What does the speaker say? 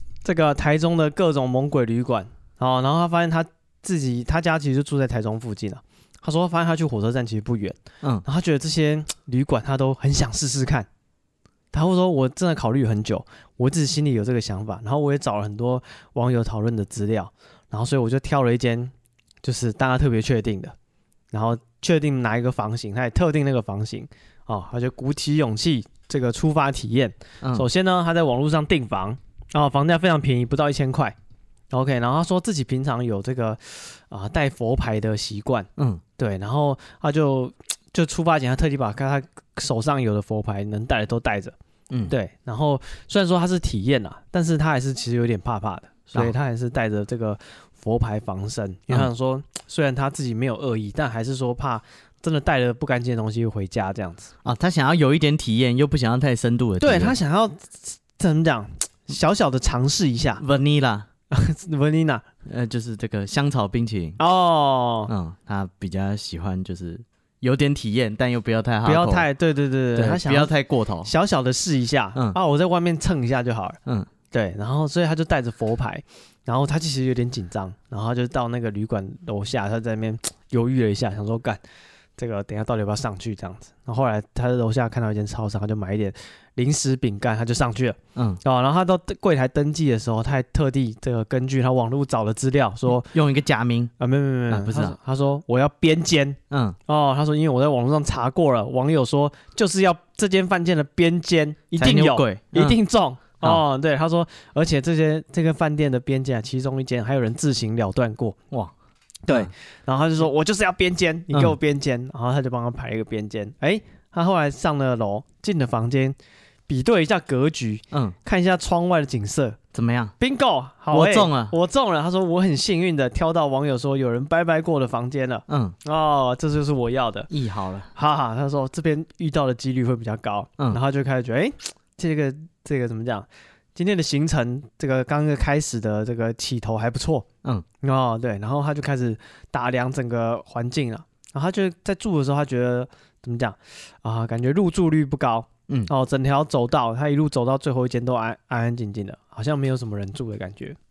这个台中的各种猛鬼旅馆，哦，然后他发现他自己他家其实就住在台中附近啊。他说：“发现他去火车站其实不远，嗯然后他觉得这些旅馆他都很想试试看。他会说：“我真的考虑很久，我自己心里有这个想法，然后我也找了很多网友讨论的资料，然后所以我就挑了一间，就是大家特别确定的，然后确定哪一个房型，他也特定那个房型，哦，他就鼓起勇气这个出发体验。嗯，首先呢，他在网络上订房，然、后房价非常便宜，不到一千块。OK，然后他说自己平常有这个啊、带佛牌的习惯，嗯对，然后他就就出发前，他特地把他手上有的佛牌能带的都带着。嗯，对，然后虽然说他是体验啦，但是他还是其实有点怕怕的，所以啊嗯他还是带着这个佛牌防身，因为他想说，虽然他自己没有恶意，但还是说怕真的带了不干净的东西回家这样子。啊，他想要有一点体验，又不想要太深度的体对验，他想要怎么讲，小小的尝试一下 vanilla， Vanina 呃，就是这个香草冰淇淋，哦，嗯，他比较喜欢就是有点体验，但又不要太不要 hardcore，太对对对对，他想不要太过头，小小的试一下，哦嗯啊，我在外面蹭一下就好了。嗯，对，然后所以他就带着佛牌，然后他其实有点紧张，然后他就到那个旅馆楼下，他在那边犹豫了一下，想说干这个等一下到底要不要上去这样子。然后后来他在楼下看到一间超商，他就买一点零食饼干，他就上去了。嗯，哦，然后他到柜台登记的时候，他还特地这个根据他网络找的资料说用一个假名，啊，没有没有没有啊没有，不是他啊说他说我要边间。嗯，哦，他说因为我在网络上查过了，网友说就是要这间饭店的边间一定有，鬼，一嗯定中。好哦，对，他说，而且这些这个饭店的边间啊，其中一间还有人自行了断过，哇，对嗯，然后他就说，我就是要边间，你给我嗯边间，然后他就帮他排一个边间。哎，他后来上了楼，进了房间，比对一下格局，嗯，看一下窗外的景色怎么样？ ，bingo，好、我哎中了我中了。他说我很幸运的挑到网友说有人拜拜过的房间了，嗯，哦，这就是我要的。意好了，哈哈，他说这边遇到的几率会比较高，嗯然后就开始觉得，哎、这个这个怎么讲？今天的行程，这个刚刚开始的这个起头还不错，嗯，哦对，然后他就开始打量整个环境了，然后他就在住的时候，他觉得怎么讲啊、感觉入住率不高，嗯哦，整条走道他一路走到最后一间都安安安静静的，好像没有什么人住的感觉，